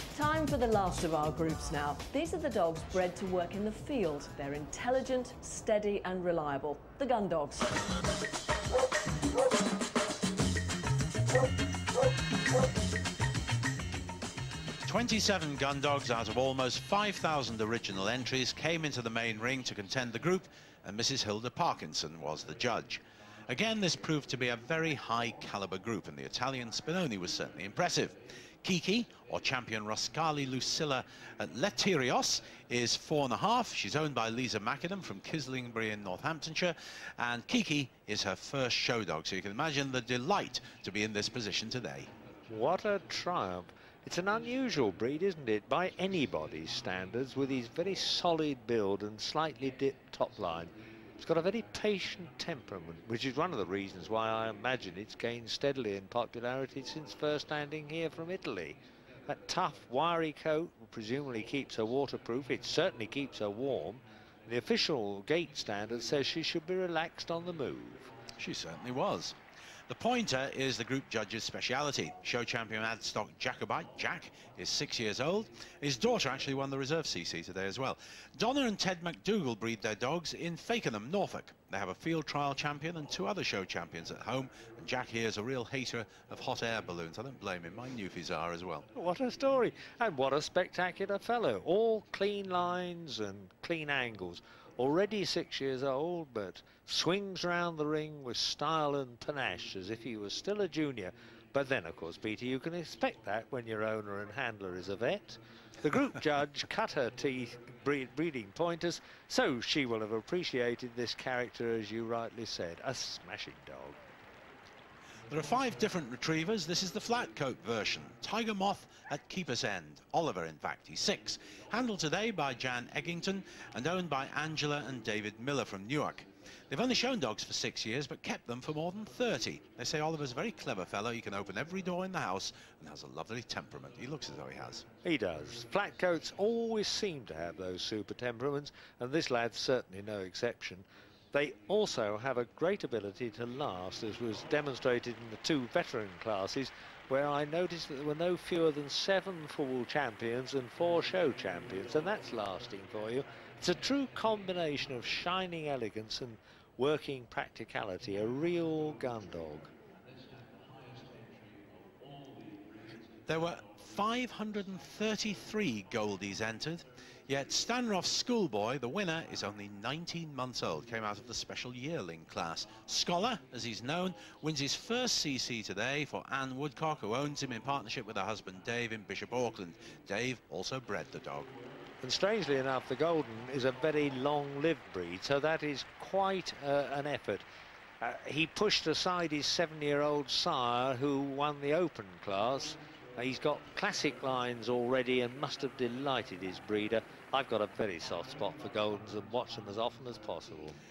Time for the last of our groups now. These are the dogs bred to work in the field. They're intelligent, steady and reliable. The gun dogs. Twenty-seven gun dogs out of almost 5,000 original entries came into the main ring to contend the group, and Mrs. Hilda Parkinson was the judge. Again, this proved to be a very high caliber group, and the Italian Spinoni was certainly impressive. Kiki, or champion Roscali Lucilla at Letirios, is four and a half. She's owned by Lisa Macadam from Kislingbury in Northamptonshire, and Kiki is her first show dog, so you can imagine the delight to be in this position today. What a triumph. It's an unusual breed, isn't it, by anybody's standards, with his very solid build and slightly dipped top line. It's got a very patient temperament, which is one of the reasons why I imagine it's gained steadily in popularity since first landing here from Italy. That tough, wiry coat presumably keeps her waterproof. It certainly keeps her warm. The official gait standard says she should be relaxed on the move. She certainly was. The pointer is the group judge's speciality. Show champion Adstock Jacobite, Jack, is six years old. His daughter actually won the reserve CC today as well. Donna and Ted McDougall breed their dogs in Fakenham, Norfolk. They have a field trial champion and two other show champions at home. And Jack here is a real hater of hot air balloons. I don't blame him. My Newfies are as well. What a story. And what a spectacular fellow. All clean lines and clean angles. Already six years old, but swings round the ring with style and panache as if he was still a junior. But then, of course, Peter, you can expect that when your owner and handler is a vet. The group judge cut her teeth breed, breeding pointers, so she will have appreciated this character, as you rightly said, a smashing dog. There are five different retrievers. This is the flat coat version. Tiger Moth at Keeper's End. Oliver, in fact, he's six. Handled today by Jan Eggington and owned by Angela and David Miller from Newark. They've only shown dogs for six years, but kept them for more than 30. They say Oliver's a very clever fellow. He can open every door in the house and has a lovely temperament. He looks as though he has. He does. Flat coats always seem to have those super temperaments, and this lad's certainly no exception. They also have a great ability to last, as was demonstrated in the two veteran classes, where I noticed that there were no fewer than seven full champions and four show champions, and that's lasting for you. It's a true combination of shining elegance and working practicality, a real gun dog. There were 533 Goldies entered, yet Stanroff's schoolboy, the winner, is only 19 months old, came out of the special yearling class. Scholar, as he's known, wins his first CC today for Anne Woodcock, who owns him in partnership with her husband Dave in Bishop Auckland. Dave also bred the dog. And strangely enough, the Golden is a very long-lived breed, so that is quite uh, an effort. Uh, he pushed aside his seven-year-old sire, who won the Open class. Uh, he's got classic lines already and must have delighted his breeder. I've got a very soft spot for Goldens and watch them as often as possible.